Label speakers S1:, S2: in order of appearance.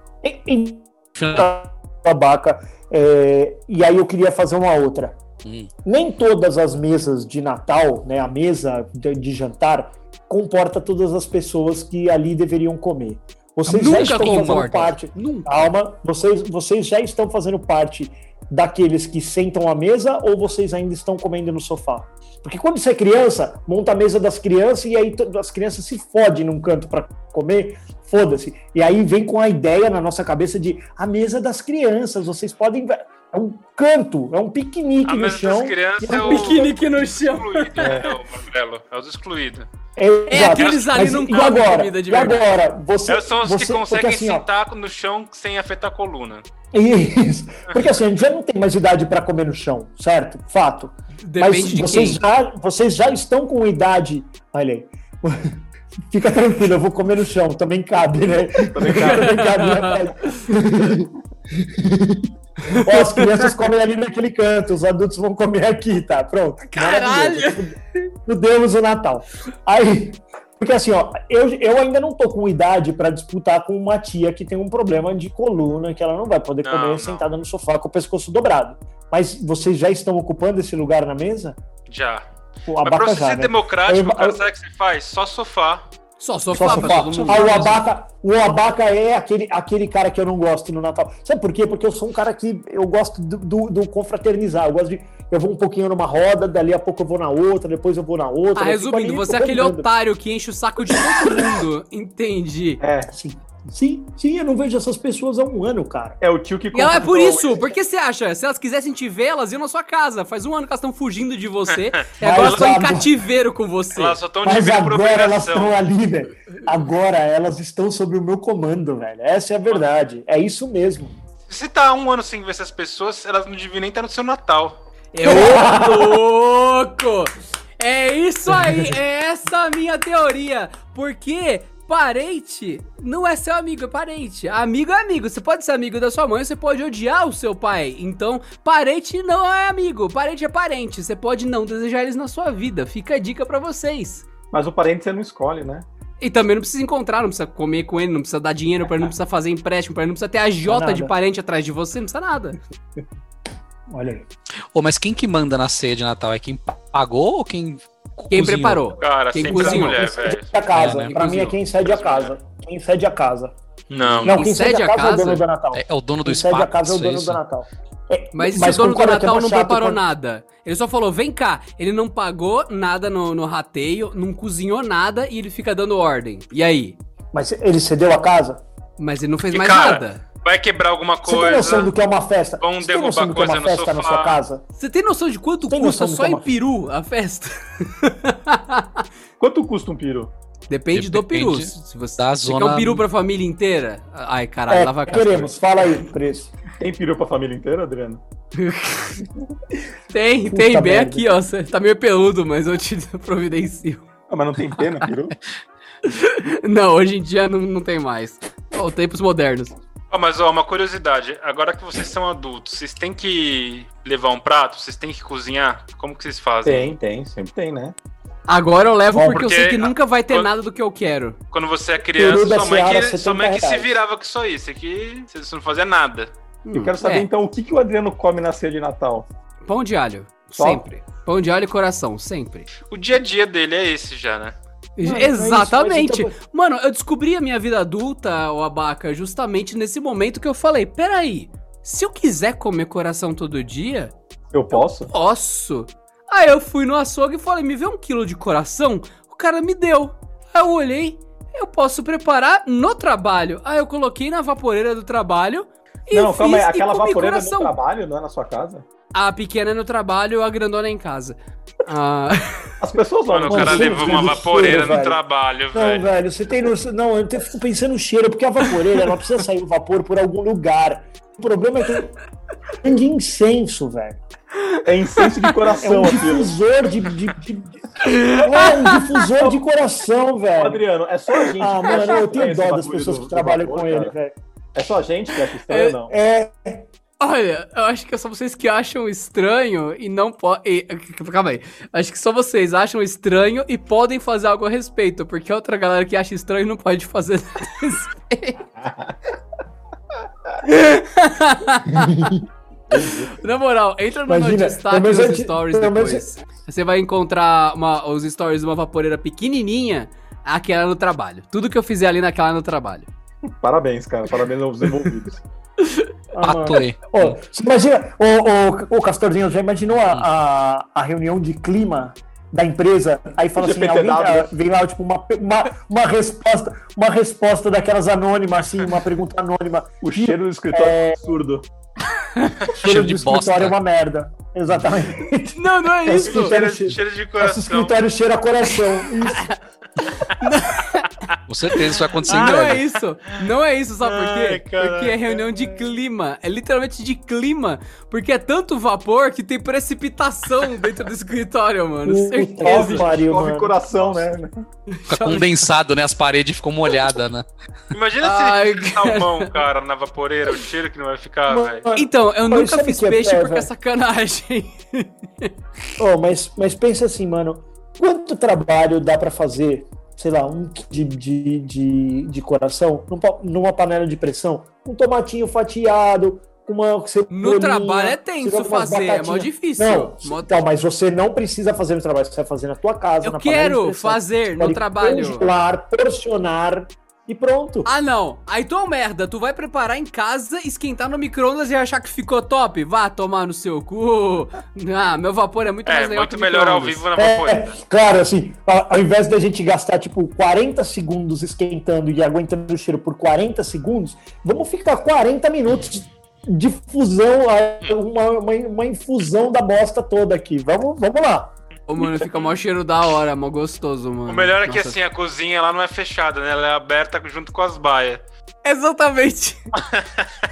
S1: E- e- babaca. é, e aí eu queria fazer uma outra.
S2: Hum.
S1: Nem todas as mesas de Natal, né, a mesa de, jantar, comporta todas as pessoas que ali deveriam comer. Vocês já
S3: Nunca
S1: estão fazendo parte.
S3: Nunca.
S1: Calma, vocês, vocês já estão fazendo parte daqueles que sentam à mesa ou vocês ainda estão comendo no sofá? Porque quando você é criança, monta a mesa das crianças e aí as crianças se fodem num canto para comer, foda-se. E aí vem com a ideia na nossa cabeça de a mesa das crianças, vocês podem. É um canto, é um piquenique
S4: A
S1: no chão.
S4: das crianças
S1: e
S4: é o
S3: Piquenique no chão.
S4: excluído, né, o Magrelo? É os excluídos.
S1: É,
S3: É, aqueles ali
S1: Mas
S3: não
S1: e
S3: comem
S1: agora?
S3: comida de
S1: e
S3: verdade.
S1: agora? Você,
S4: são os que
S1: você-
S4: conseguem
S1: porque, assim, ó,
S4: sentar no chão sem afetar a coluna.
S1: Isso. Porque assim, a gente já não tem mais idade para comer no chão, certo? Fato.
S3: Depende
S1: Mas
S3: de
S1: vocês
S3: quem.
S1: já, vocês já estão com idade. Olha aí. Fica tranquilo, eu vou comer no chão, também cabe, né?
S5: Também
S1: Também cabe, né? Ó, as crianças comem ali naquele canto, os adultos vão comer aqui, tá? Pronto.
S3: Caralho!
S1: Fudemos o Natal. Aí, porque assim, ó, eu, eu ainda não tô com idade para disputar com uma tia que tem um problema de coluna, que ela não vai poder
S4: Não,
S1: comer
S4: não.
S1: sentada no sofá com o pescoço dobrado. Mas vocês já estão ocupando esse lugar na mesa?
S4: Já.
S1: O
S4: Mas pra você ser
S1: né?
S4: democrático,
S1: Eu-
S4: cara,
S1: eu-
S4: sabe o que você faz? Só sofá.
S3: Só
S1: Só
S3: sofá pra
S1: sofá.
S3: todo mundo.
S1: Ah, o abaca, o abaca é aquele, aquele cara que eu não gosto no Natal. Sabe por quê? Porque eu sou um cara que eu gosto do, do, do confraternizar. Eu gosto de. Eu vou um pouquinho numa roda, dali a pouco eu vou na outra, depois eu vou na outra.
S3: Ah, resumindo,
S1: ali
S3: você é aquele otário que enche o saco de todo mundo. Entendi.
S5: É,
S1: Sim, sim, sim, eu não vejo essas pessoas há um ano, cara.
S5: é o tio que
S3: ela é por isso, porque você acha? Se elas quisessem te ver, elas iam na sua casa. Faz um ano que elas estão fugindo de você e agora
S1: Mas
S3: estão em cativeiro com você.
S4: Elas só estão de
S1: Mas
S4: por
S1: agora elas estão ali, velho. Agora elas estão sob o meu comando, velho. Essa é a verdade. É isso mesmo.
S4: Se você tá um ano sem ver essas pessoas, elas não deviam nem estar no seu Natal.
S3: É ô louco! É isso aí, é essa a minha teoria. Porque parente não é seu amigo, é parente. Amigo é amigo. Você pode ser amigo da sua mãe, você pode odiar o seu pai. Então, parente não é amigo, parente é parente. Você pode não desejar eles na sua vida. Fica a dica pra vocês.
S5: Mas o parente você não escolhe, né?
S3: E também não precisa encontrar, não precisa comer com ele, não precisa dar dinheiro pra ele, não precisa fazer empréstimo pra ele, não precisa ter a jota de parente atrás de você, não precisa nada.
S1: Olha aí.
S2: Ô, mas quem que manda na ceia de Natal? É quem pagou ou quem
S3: Quem
S2: cozinhou?
S3: preparou?
S4: Cara,
S3: Quem cozinhou?
S4: mulher,
S1: Quem
S4: velho.
S1: a casa.
S2: É, né?
S1: Pra mim é quem cede a casa. Quem cede a casa.
S4: Não,
S1: Não,
S3: Quem
S1: quem cede
S3: cede
S1: a
S3: a
S1: casa, é o
S3: casa?
S1: dono do Natal.
S2: É, é o dono do
S1: Quem cede a
S2: espaço.
S1: casa é o
S2: é
S1: dono
S2: isso?
S1: do Natal. É,
S3: Mas, e se o dono do
S1: é
S3: Natal não preparou
S1: quando-
S3: nada? Ele só falou, vem cá. Ele não pagou nada no, no rateio, não cozinhou nada e ele fica dando ordem. E aí?
S1: Mas ele cedeu a casa?
S3: Mas ele não fez
S4: E,
S3: mais
S4: cara,
S3: nada.
S4: Vai quebrar alguma
S1: Você tem noção
S4: coisa.
S1: do que é uma festa?
S4: Vão
S1: Você tem noção
S4: derrubar
S1: do que é uma
S4: coisa
S1: festa na sua casa?
S3: Você tem noção de quanto
S1: Tem
S3: custa só
S1: é
S3: em peru a festa?
S5: Quanto custa um peru?
S3: Depende, do peru.
S2: Depende
S3: Se você,
S2: da
S3: você quer
S2: zona-
S3: um peru pra família inteira? Ai, caralho,
S1: É,
S3: vai Castor.
S1: queremos. Fala aí, preço.
S5: Tem peru pra família inteira, Adriano?
S3: Tem,
S1: Puta
S3: tem, bem
S1: merda.
S3: aqui, ó. Você tá meio peludo, mas eu te providencio.
S5: Ah, mas não tem pena, peru?
S3: Não, hoje em dia não, não tem mais. Ó, tempos modernos.
S4: Ó, mas ó, uma curiosidade. Agora que vocês são adultos, vocês têm que levar um prato? Vocês têm que cozinhar? Como que vocês fazem?
S5: Tem, tem, sempre tem, né?
S3: Agora eu levo
S1: Bom,
S3: porque, eu sei
S4: porque
S3: que nunca vai ter
S4: quando-
S3: nada do que eu quero.
S4: Quando você é criança, sua mãe, que,
S1: 70
S4: sua mãe que se virava com isso aí. Você não fazia nada.
S5: Eu quero saber,
S3: É,
S5: então, o que, que o Adriano come na ceia de Natal?
S3: Pão de alho.
S5: Só?
S3: Sempre. Pão de alho e coração, sempre.
S4: O dia a dia dele é esse já, né?
S1: Mano, é isso,
S3: Exatamente.
S1: mas então-
S3: Mano, eu descobri a minha vida adulta, o abaca, justamente nesse momento que eu falei: peraí, se eu quiser comer coração todo dia,
S5: Eu posso?
S3: posso. Aí eu fui no açougue e falei: me vê um quilo de coração? O cara me deu. Aí eu olhei, eu posso preparar no trabalho. Aí eu coloquei na vaporeira do trabalho e
S5: não,
S3: fiz
S5: calma aí. Aquela vaporeira
S3: coração.
S5: no trabalho, não é na sua casa?
S3: A pequena é no trabalho, a grandona é em casa. Ah,
S5: As pessoas lá
S4: Mano, o cara levou
S1: não
S4: uma vaporeira
S1: cheiro,
S4: no
S1: velho.
S4: trabalho,
S1: Não,
S4: velho.
S1: velho, você tem noção. Não, eu fico pensando no cheiro, porque a vaporeira ela precisa sair o vapor por algum lugar. O problema é que de incenso, velho.
S5: É incenso de
S1: É
S5: coração
S1: um
S5: aquilo.
S1: difusor de, de, de- de- É um difusor de coração, velho.
S5: Adriano, é só a gente.
S1: Ah, mano, eu tenho dó das pessoas
S5: do-
S1: que
S5: do
S1: trabalham
S5: vapor,
S1: com ele,
S5: cara.
S1: velho.
S5: É só a gente que acha estranho, não?
S1: É,
S3: Olha, eu acho que é só vocês que acham estranho e não podem. Calma aí. Acho que só vocês acham estranho e podem fazer algo a respeito, porque a outra galera que acha estranho não pode fazer nada a respeito. Na moral, entra no
S1: Imagina,
S3: meu destaque nos
S1: gente-
S3: stories depois. Você vai encontrar uma- os stories de uma vaporeira pequenininha, aquela no trabalho. Tudo que eu fizer ali naquela no trabalho.
S5: Parabéns, cara. Parabéns aos envolvidos.
S1: ah, você imagina, ô, ô, ô, Castorzinho, já imaginou a, a, a reunião de clima da empresa? Aí fala assim, alguém, ah, vem lá, tipo, uma, uma, uma resposta, uma resposta daquelas anônimas, assim, uma pergunta anônima.
S5: O cheiro do escritório é absurdo.
S1: Cheiro
S2: Cheiro
S1: do
S2: de
S1: escritório
S2: bosta.
S1: é uma merda. Exatamente.
S3: Não, não é
S1: Esse
S3: isso.
S1: escritório,
S4: Cheiro, cheiro de
S1: esse
S4: coração.
S1: escritório cheira a coração. Isso.
S2: Com certeza isso vai acontecer em
S3: Não é
S2: breve.
S3: isso, não é isso, sabe por quê?
S4: caraca.
S3: Porque é reunião de clima, é literalmente de clima, porque é tanto vapor que tem precipitação dentro do escritório, mano,
S1: Puta
S3: certeza.
S1: pariu, mano.
S5: coração, né?
S2: Fica condensado, né? As paredes ficam molhadas, né?
S4: Imagina
S3: Ai,
S4: se ele salmão, cara, na vaporeira, o cheiro que não vai ficar, velho.
S3: Então, eu
S1: Mas
S3: nunca fiz
S1: é
S3: peixe
S1: pior,
S3: porque é sacanagem.
S1: Oh, mas, mas pensa assim, mano. Quanto trabalho dá pra fazer, sei lá, um de, de, de, de coração numa panela de pressão? Um tomatinho fatiado, uma
S3: No trabalho é tenso fazer, é mó difícil.
S1: Não,
S3: Mó-
S1: então, mas você não precisa fazer no trabalho, você vai fazer na tua casa,
S3: Eu quero fazer no trabalho.
S1: Congelar, porcionar e pronto.
S3: Ah, não. Aí tu é um merda. Tu vai preparar em casa, esquentar no micro-ondas e achar que ficou top? Vá tomar no seu cu. Ah, meu vapor é muito mais
S4: É,
S3: legal
S4: muito
S3: que
S4: melhor ao vivo na
S1: É,
S4: vaporeira.
S1: claro, assim, ao invés da gente gastar, tipo, 40 segundos esquentando e aguentando o cheiro por 40 segundos, vamos ficar 40 minutos de difusão, a- uma, uma, uma infusão da bosta toda aqui. Vamos, vamos lá.
S3: Ô, mano, fica mó cheiro da hora, mó gostoso, mano.
S4: O melhor é que
S3: Nossa.
S4: assim, a cozinha lá não é fechada, né? Ela é aberta junto com as baias.
S3: Exatamente.